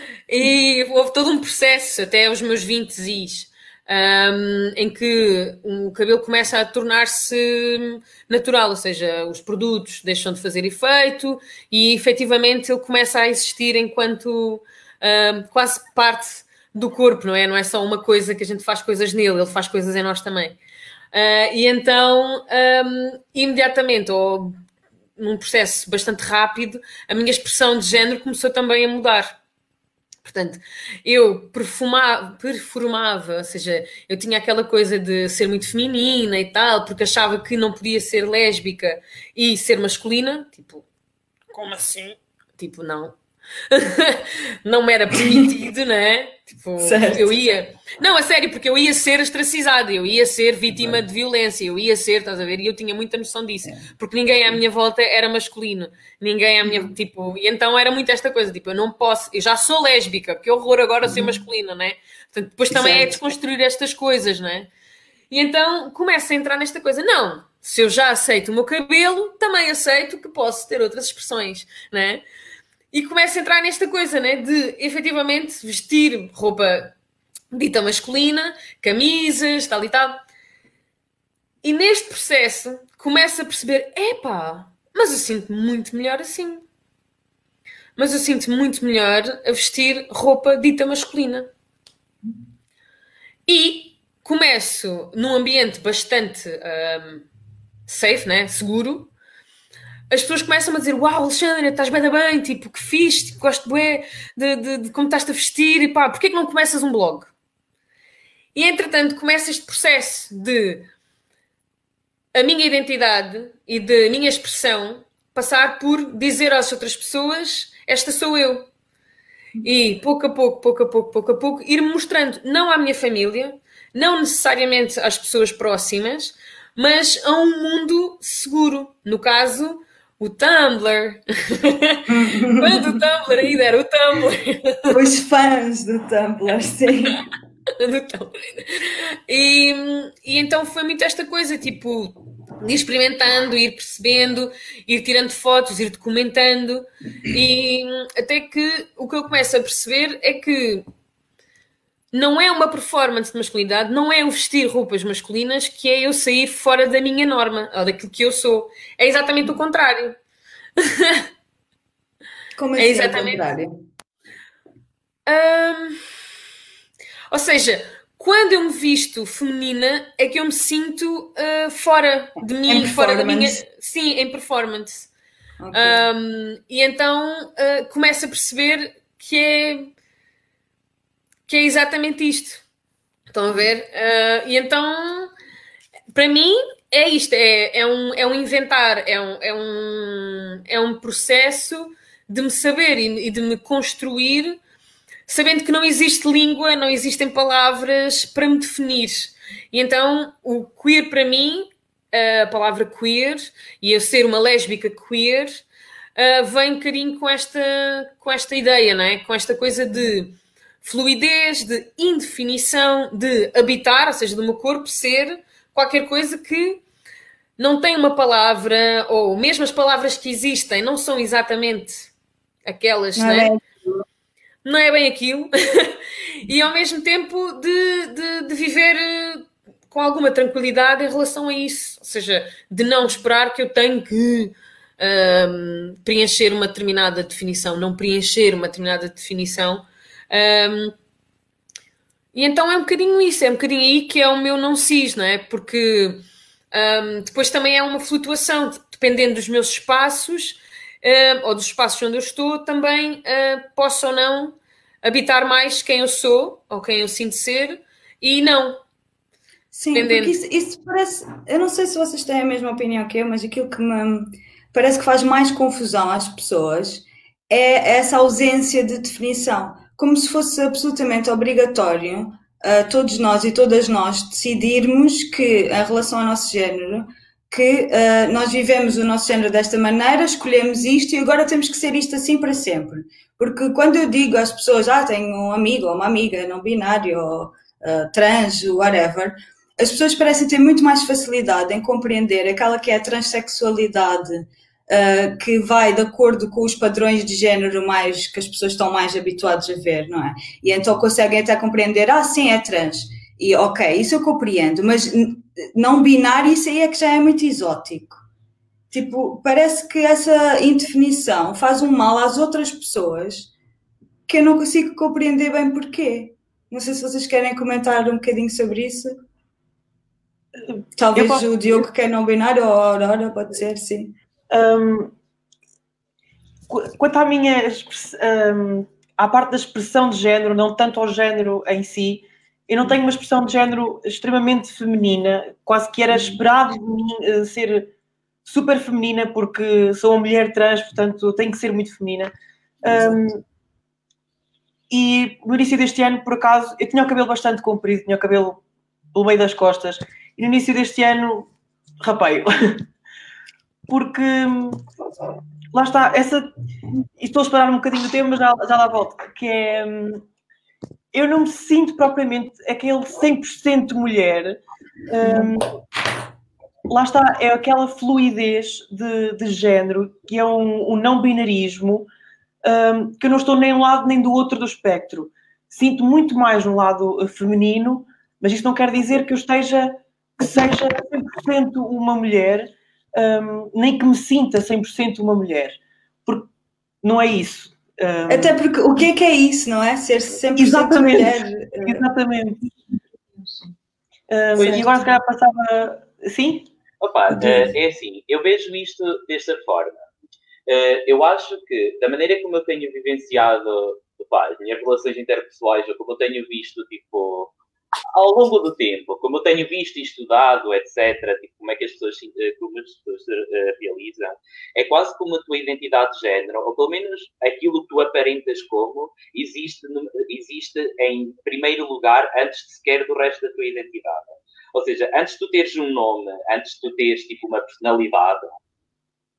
e houve todo um processo até os meus 20 is, um, em que o cabelo começa a tornar-se natural, ou seja, os produtos deixam de fazer efeito e efetivamente ele começa a existir enquanto um, quase parte do corpo, não é? Não é só uma coisa que a gente faz coisas nele, ele faz coisas em nós também. Uh, e então, um, imediatamente, ou num processo bastante rápido, a minha expressão de género começou também a mudar. Portanto, eu perfumava, performava, ou seja, eu tinha aquela coisa de ser muito feminina e tal, porque achava que não podia ser lésbica e ser masculina. Tipo, como assim? Tipo, não, não me era permitido, não é? Tipo, certo. eu ia. Não, a sério, porque eu ia ser ostracizada, eu ia ser vítima de violência, eu ia ser, estás a ver? E eu tinha muita noção disso, é. porque ninguém à minha volta era masculino, ninguém à minha. Uhum. Tipo, e então era muito esta coisa, tipo, eu não posso, eu já sou lésbica, que horror agora ser uhum. masculina, não é? Portanto, depois também é desconstruir estas coisas, não é? E então começa a entrar nesta coisa, não, se eu já aceito o meu cabelo, também aceito que posso ter outras expressões, não é? E começa a entrar nesta coisa, né? De efetivamente vestir roupa dita masculina, camisas, tal e tal. E neste processo começa a perceber: epá, mas eu sinto-me muito melhor assim. Mas eu sinto-me muito melhor a vestir roupa dita masculina. E começo num ambiente bastante um, safe, né? seguro, as pessoas começam a dizer: Uau, Alexandre, estás bem, bem, tipo, que fixe, tipo, gosto bem de, de, de, como estás a vestir, e pá, porquê que não começas um blog? E entretanto começa este processo de a minha identidade e de minha expressão passar por dizer às outras pessoas: Esta sou eu. E pouco a pouco, pouco a pouco, pouco a pouco, ir mostrando, não à minha família, não necessariamente às pessoas próximas, mas a um mundo seguro. No caso, o Tumblr. Quando o Tumblr ainda era o Tumblr. Os fãs do Tumblr, sim. do Tumblr. E, e então foi muito esta coisa, tipo, ir experimentando, ir percebendo, ir tirando fotos, ir documentando. E até que o que eu começo a perceber é que não é uma performance de masculinidade, não é o vestir roupas masculinas que é eu sair fora da minha norma, ou daquilo que eu sou. É exatamente o contrário. Como é, é exatamente o contrário? Ou seja, quando eu me visto feminina é que eu me sinto uh, fora de mim, fora da minha. Sim, em performance. Okay. Um, e então uh, começo a perceber que é, que é exatamente isto. Estão a ver? Uh, e então, para mim, é isto: é, é, um, é um inventar, é um, é, um, é um processo de me saber e, e de me construir, sabendo que não existe língua, não existem palavras para me definir. E então, o queer para mim a palavra queer e eu ser uma lésbica queer uh, vem um bocadinho com esta, com esta ideia, não é? Com esta coisa de fluidez, de indefinição, de habitar, ou seja, do meu corpo ser qualquer coisa que não tem uma palavra, ou mesmo as palavras que existem não são exatamente aquelas, não, é? Não é bem aquilo. e ao mesmo tempo de, de, de viver com alguma tranquilidade em relação a isso. Ou seja, de não esperar que eu tenho que um, preencher uma determinada definição, não preencher uma determinada definição. Um, e então é um bocadinho isso, é um bocadinho aí que é o meu não cis, não é? Porque um, depois também é uma flutuação, dependendo dos meus espaços ou dos espaços onde eu estou, também uh, posso ou não habitar mais quem eu sou ou quem eu sinto ser e não. Sim, porque isso, isso, parece. Eu não sei se vocês têm a mesma opinião que eu, mas aquilo que me parece que faz mais confusão às pessoas é essa ausência de definição. Como se fosse absolutamente obrigatório uh, todos nós e todas nós decidirmos que, em relação ao nosso género, que uh, nós vivemos o nosso género desta maneira, escolhemos isto e agora temos que ser isto assim para sempre. Porque quando eu digo às pessoas, ah, tenho um amigo ou uma amiga não binário ou uh, trans, whatever, as pessoas parecem ter muito mais facilidade em compreender aquela que é a transexualidade uh, que vai de acordo com os padrões de género mais que as pessoas estão mais habituadas a ver, não é? E então conseguem até compreender, ah, sim, é trans. E ok, isso eu compreendo, mas não binário, isso aí é que já é muito exótico. Tipo, parece que essa indefinição faz um mal às outras pessoas que eu não consigo compreender bem porquê. Não sei se vocês querem comentar um bocadinho sobre isso. Talvez posso... o Diogo que é não binário ou a Aurora, pode ser, sim. Um, quanto à minha um, à parte da expressão de género, não tanto ao género em si, eu não tenho uma expressão de género extremamente feminina, quase que era esperado de mim uh, ser super feminina, porque sou uma mulher trans, portanto tenho que ser muito feminina. Um, e no início deste ano, por acaso, eu tinha o cabelo bastante comprido, tinha o cabelo pelo meio das costas, e no início deste ano rapeio. Porque lá está, essa. Estou a esperar um bocadinho do tempo, mas já, já lá volto. Que é. Eu não me sinto propriamente aquele 100% mulher. Um, lá está, é aquela fluidez de, de género, que é um, um não binarismo, um, que eu não estou nem um lado nem do outro do espectro. Sinto muito mais no lado feminino, mas isto não quer dizer que eu esteja que seja 100% uma mulher, um, nem que me sinta 100% uma mulher, porque não é isso. Um... Até porque o que é que é isso, não é? Ser 100% exatamente, mulher. Exatamente. Um, e agora se calhar passava. Sim? Opa, é assim, eu vejo isto desta forma. Eh, eu acho que, da maneira como eu tenho vivenciado opa, as minhas relações interpessoais, ou como eu tenho visto, tipo, ao longo do tempo, como eu tenho visto e estudado, etc., tipo, como é que as pessoas, eh, como as pessoas uh, realizam, é quase como a tua identidade de género, ou pelo menos aquilo que tu aparentas como, existe, existe em primeiro lugar antes sequer do resto da tua identidade. Ou seja, antes de tu teres um nome, antes de tu teres tipo, uma personalidade,